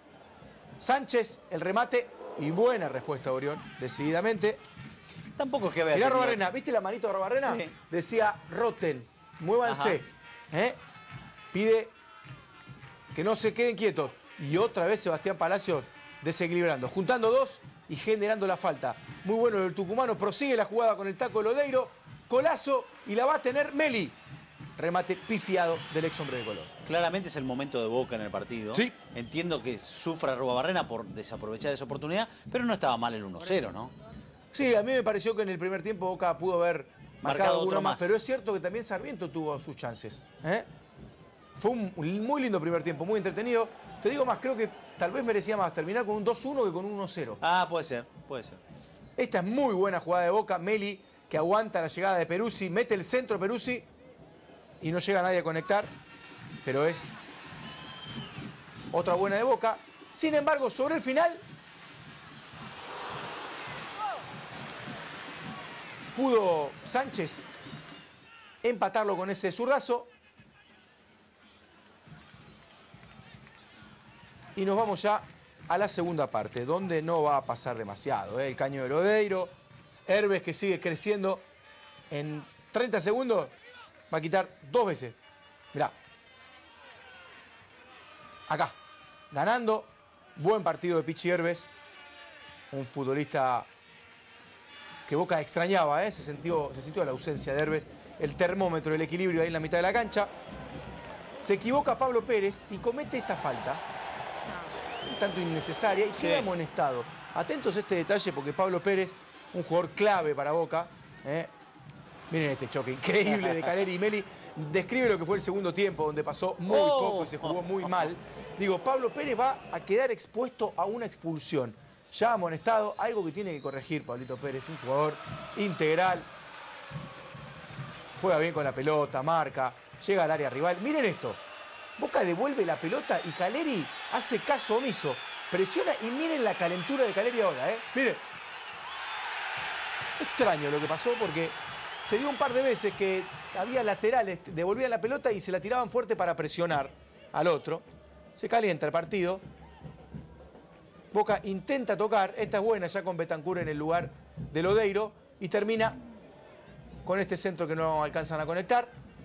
Sánchez, el remate y buena respuesta, Orión, decididamente. Tampoco es que vea. Mirá Robarrena, ¿viste la manito de Robarrena? Sí. Decía, roten, muévanse. ¿eh? Pide que no se queden quietos. Y otra vez Sebastián Palacios desequilibrando, juntando dos y generando la falta. Muy bueno el tucumano, prosigue la jugada con el taco de Lodeiro, colazo y la va a tener Meli. Remate pifiado del ex hombre de color. Claramente es el momento de Boca en el partido. Sí. Entiendo que sufra Barrena por desaprovechar esa oportunidad, pero no estaba mal el 1-0, ¿no? Sí, a mí me pareció que en el primer tiempo Boca pudo haber marcado, otro más, más. pero es cierto que también Sarmiento tuvo sus chances. ¿eh? Fue un muy lindo primer tiempo, muy entretenido. Te digo más, creo que tal vez merecía más terminar con un 2-1 que con un 1-0. Ah, puede ser, puede ser. Esta es muy buena jugada de Boca. Meli, que aguanta la llegada de Peruzzi, mete el centro Peruzzi y no llega nadie a conectar, pero es otra buena de Boca. Sin embargo, sobre el final, pudo Sánchez empatarlo con ese zurdazo. Y nos vamos ya a la segunda parte, donde no va a pasar demasiado. ¿eh? El caño de Lodeiro, Herbes que sigue creciendo. En 30 segundos va a quitar dos veces. Mirá. Acá. Ganando. Buen partido de Pichi Herbes. Un futbolista que Boca extrañaba, ¿eh? se, sintió, se sintió la ausencia de Herbes. El termómetro, el equilibrio ahí en la mitad de la cancha. Se equivoca Pablo Pérez y comete esta falta un tanto innecesaria y queda amonestado. Atentos a este detalle porque Pablo Pérez, un jugador clave para Boca. ¿eh? Miren este choque increíble de Caleri y Meli. Describe lo que fue el segundo tiempo, donde pasó muy Oh. poco y se jugó muy mal. Digo, Pablo Pérez va a quedar expuesto a una expulsión. Ya amonestado, algo que tiene que corregir Pablito Pérez, un jugador integral. Juega bien con la pelota, marca, llega al área rival. Miren esto. Boca devuelve la pelota y Caleri hace caso omiso. Presiona y miren la calentura de Caleri ahora, ¿eh? Miren. Extraño lo que pasó porque se dio un par de veces que había laterales, devolvían la pelota y se la tiraban fuerte para presionar al otro. Se calienta el partido. Boca intenta tocar, esta es buena ya con Betancur en el lugar de Lodeiro y termina con este centro que no alcanzan a conectar.